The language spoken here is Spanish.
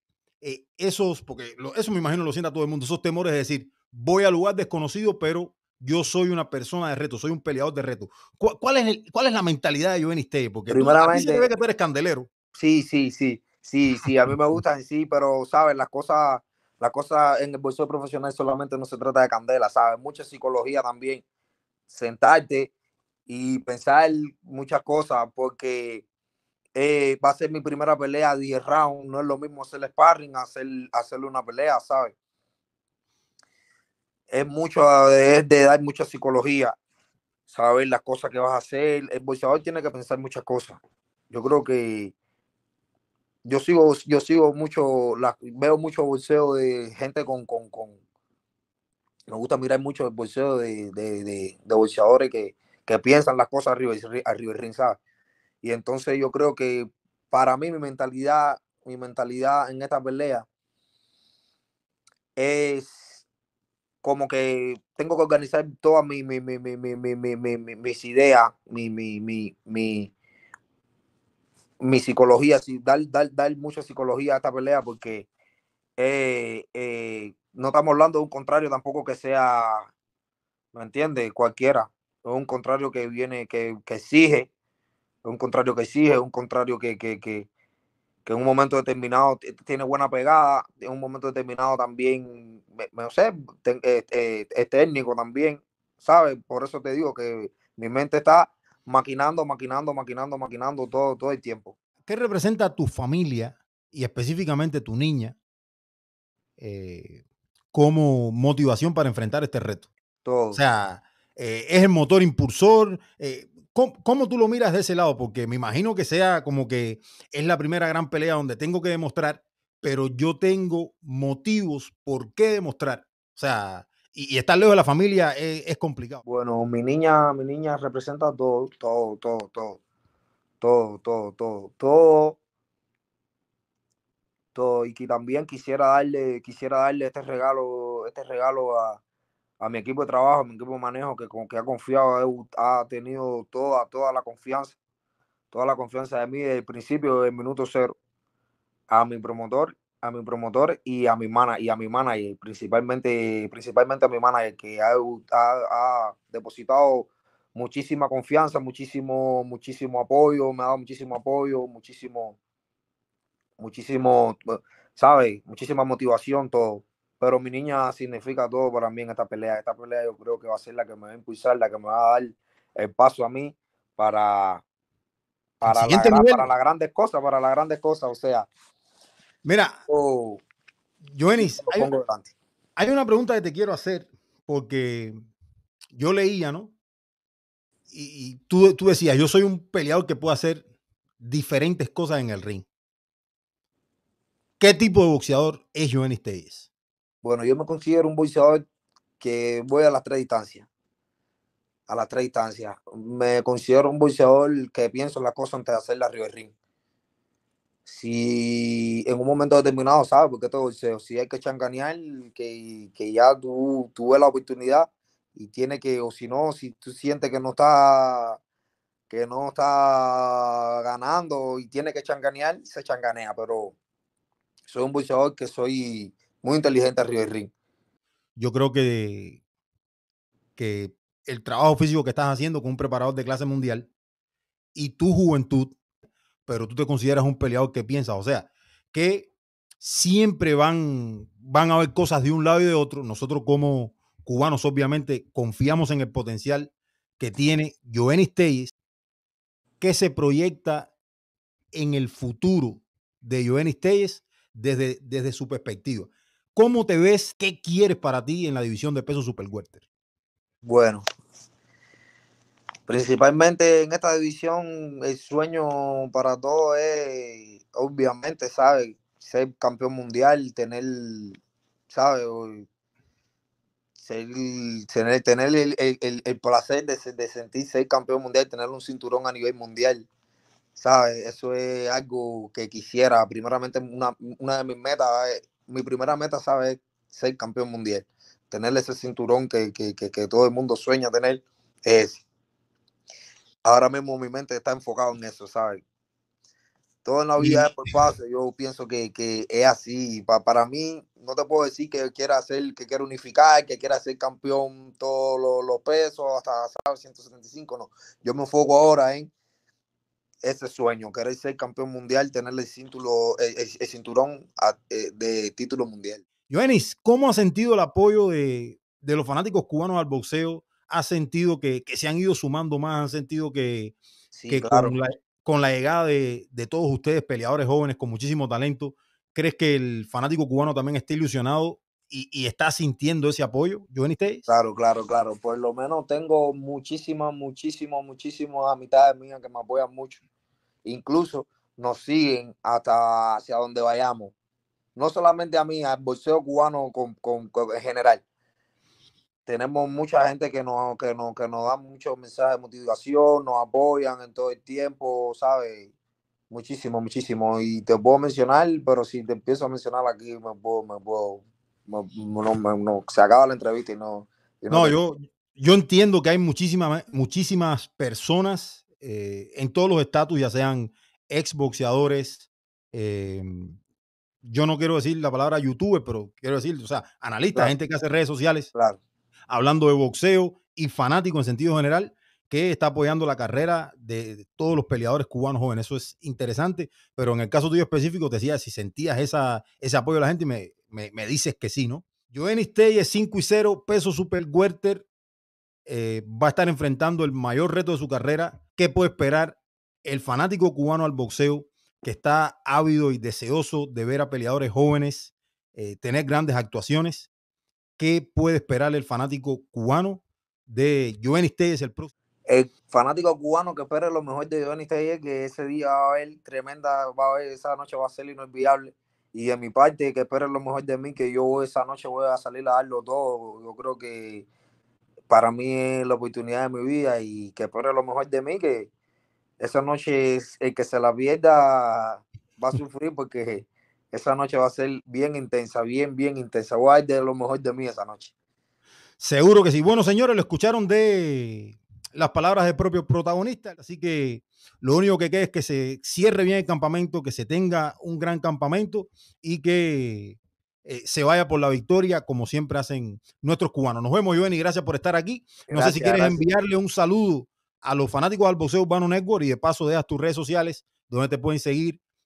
eh, esos, porque eso me imagino lo sienta todo el mundo, esos temores de decir, voy a lugar desconocido, pero yo soy una persona de reto, soy un peleador de reto. ¿Cuál, es, cuál es la mentalidad de Joven? Porque Primeramente, tú, se ve que tú eres candelero. Sí, sí, sí, sí, sí, a mí me gusta, sí, pero, ¿sabes? Las cosas, las cosas en el bolso profesional solamente no se trata de candela, ¿sabes? Mucha psicología también. Sentarte y pensar muchas cosas porque eh, va a ser mi primera pelea 10 rounds, no es lo mismo hacer sparring, hacer, hacerle una pelea, ¿sabes? Es mucho de, de dar mucha psicología, saber las cosas que vas a hacer. El boxeador tiene que pensar muchas cosas. Yo creo que yo sigo, yo sigo mucho, veo mucho bolseo de gente con, con, con, me gusta mirar mucho el bolseo de, de, de, de bolseadores que, que piensan las cosas arriba, arriba y Y entonces yo creo que para mí mi mentalidad, mi mentalidad en esta pelea es como que tengo que organizar todas mi, mi, mi, mis ideas, mi, mi, mi, psicología, dar, dar, mucha psicología a esta pelea porque eh, eh, no estamos hablando de un contrario tampoco que sea, ¿me entiendes? Cualquiera es un contrario que viene, que, que exige, es un contrario que exige, es un contrario que, que, que, que, en un momento determinado tiene buena pegada, en un momento determinado también, no sé, eh, eh, es, técnico también, ¿sabes? Por eso te digo que mi mente está maquinando, maquinando, maquinando, maquinando todo, todo el tiempo. ¿Qué representa tu familia y específicamente tu niña eh, como motivación para enfrentar este reto? Todo. O sea, eh, es el motor impulsor. Eh, ¿cómo, tú lo miras de ese lado? Porque me imagino que sea como que es la primera gran pelea donde tengo que demostrar, pero yo tengo motivos por qué demostrar. O sea, y, estar lejos de la familia es, complicado. Bueno, mi niña, mi niña representa todo, todo, todo, todo, todo, todo, todo, todo, todo. Y que también quisiera darle, quisiera darle este regalo, este regalo a, a mi equipo de trabajo, a mi equipo de manejo, que, con, que ha confiado, ha tenido toda, toda la confianza, toda la confianza de mí desde el principio, del minuto cero, a mi promotor, a mi promotor y a mi mana y a mi manager, principalmente, principalmente a mi manager, que ha, ha, depositado muchísima confianza, muchísimo, muchísimo apoyo, me ha dado muchísimo apoyo, muchísimo, muchísimo, ¿sabes? Muchísima motivación, todo pero mi niña significa todo para mí en esta pelea. Esta pelea yo creo que va a ser la que me va a impulsar, la que me va a dar el paso a mí para, para, la, para las grandes cosas, para las grandes cosas. O sea, mira, Joenis, hay, hay una pregunta que te quiero hacer porque yo leía, ¿no? Y, tú, tú, decías, yo soy un peleador que puede hacer diferentes cosas en el ring. ¿Qué tipo de boxeador es Joenis Telles? Bueno, yo me considero un boxeador que voy a las tres distancias. A las tres distancias. Me considero un boxeador que pienso las cosas antes de hacerla arriba del ring si en un momento determinado, ¿sabes? Porque todo si hay que changanear, que, que ya tú tuve la oportunidad y tiene que, o si no, si tú sientes que no está que no está ganando y tiene que changanear, se changanea, pero soy un boxeador que soy muy inteligente arriba del ring. Yo creo que, que el trabajo físico que estás haciendo con un preparador de clase mundial y tu juventud pero tú te consideras un peleador que piensa, o sea, que siempre van, van a haber cosas de un lado y de otro. Nosotros como cubanos obviamente confiamos en el potencial que tiene Jovenis Telles, que se proyecta en el futuro de Jovenis Telles desde, desde su perspectiva. ¿Cómo te ves? ¿Qué quieres para ti en la división de peso super Bueno, Principalmente en esta división, el sueño para todos es, obviamente, ¿sabes? Ser campeón mundial, tener, ¿sabes? tener, tener el, placer de, de, sentir ser campeón mundial, tener un cinturón a nivel mundial, ¿sabes? Eso es algo que quisiera. Primeramente, una, una de mis metas, mi primera meta, ¿sabes? Ser campeón mundial. Tener ese cinturón que, que, que, que todo el mundo sueña tener es ahora mismo mi mente está enfocada en eso, ¿sabes? Todo en la vida es por paso. Yo pienso que, es así. para mí, no te puedo decir que quiera hacer, que quiera unificar, que quiera ser campeón todos los, pesos hasta ¿sabes? 175. No. Yo me enfoco ahora en ese sueño, querer ser campeón mundial, tener el, cinturón, el, cinturón eh, de título mundial. Joanis, ¿cómo ha sentido el apoyo de, de los fanáticos cubanos al boxeo has sentido que, se han ido sumando más? ¿Han sentido que, con, la, llegada de, todos ustedes, peleadores jóvenes con muchísimo talento, crees que el fanático cubano también está ilusionado y, está sintiendo ese apoyo, Johnny Claro, claro, claro. Por lo menos tengo muchísimas, muchísimas, muchísimas amistades mías que me apoyan mucho. Incluso nos siguen hasta hacia donde vayamos. No solamente a mí, al boxeo cubano con, en general tenemos mucha gente que nos, que nos, que nos da muchos mensajes de motivación, nos apoyan en todo el tiempo, ¿sabes? Muchísimo, muchísimo. Y te puedo mencionar, pero si te empiezo a mencionar aquí, me puedo, me puedo, no, se acaba la entrevista y no. no, yo, yo entiendo que hay muchísimas, muchísimas personas eh, en todos los estatus, ya sean exboxeadores, eh, yo no quiero decir la palabra youtuber, pero quiero decir, o sea, analistas, gente que hace redes sociales. Claro hablando de boxeo y fanático en sentido general, que está apoyando la carrera de todos los peleadores cubanos jóvenes. Eso es interesante, pero en el caso tuyo específico, te decía si sentías esa, ese apoyo de la gente y me, me, dices que sí, ¿no? Jovenis Telle, 5 y 0, peso super welter, eh, va a estar enfrentando el mayor reto de su carrera. ¿Qué puede esperar el fanático cubano al boxeo que está ávido y deseoso de ver a peleadores jóvenes eh, tener grandes actuaciones? ¿Qué puede esperar el fanático cubano de Jovenis Telles el próximo? El fanático cubano que espera lo mejor de Jovenis Telles, que ese día va a haber tremenda, va a haber, esa noche va a ser inolvidable. Y de mi parte, que espere lo mejor de mí, que yo esa noche voy a salir a darlo todo. Yo creo que para mí es la oportunidad de mi vida y que espere lo mejor de mí, que esa noche el que se la pierda va a sufrir porque esa noche va a ser bien intensa, bien, bien intensa. Voy a de lo mejor de mí esa noche. Seguro que sí. Bueno, señores, lo escucharon de las palabras del propio protagonista, así que lo único que queda es que se cierre bien el campamento, que se tenga un gran campamento y que eh, se vaya por la victoria, como siempre hacen nuestros cubanos. Nos vemos, Joven, y gracias por estar aquí. No sé si quieres enviarle un saludo a los fanáticos del boxeo urbano network y de paso dejas tus redes sociales donde te pueden seguir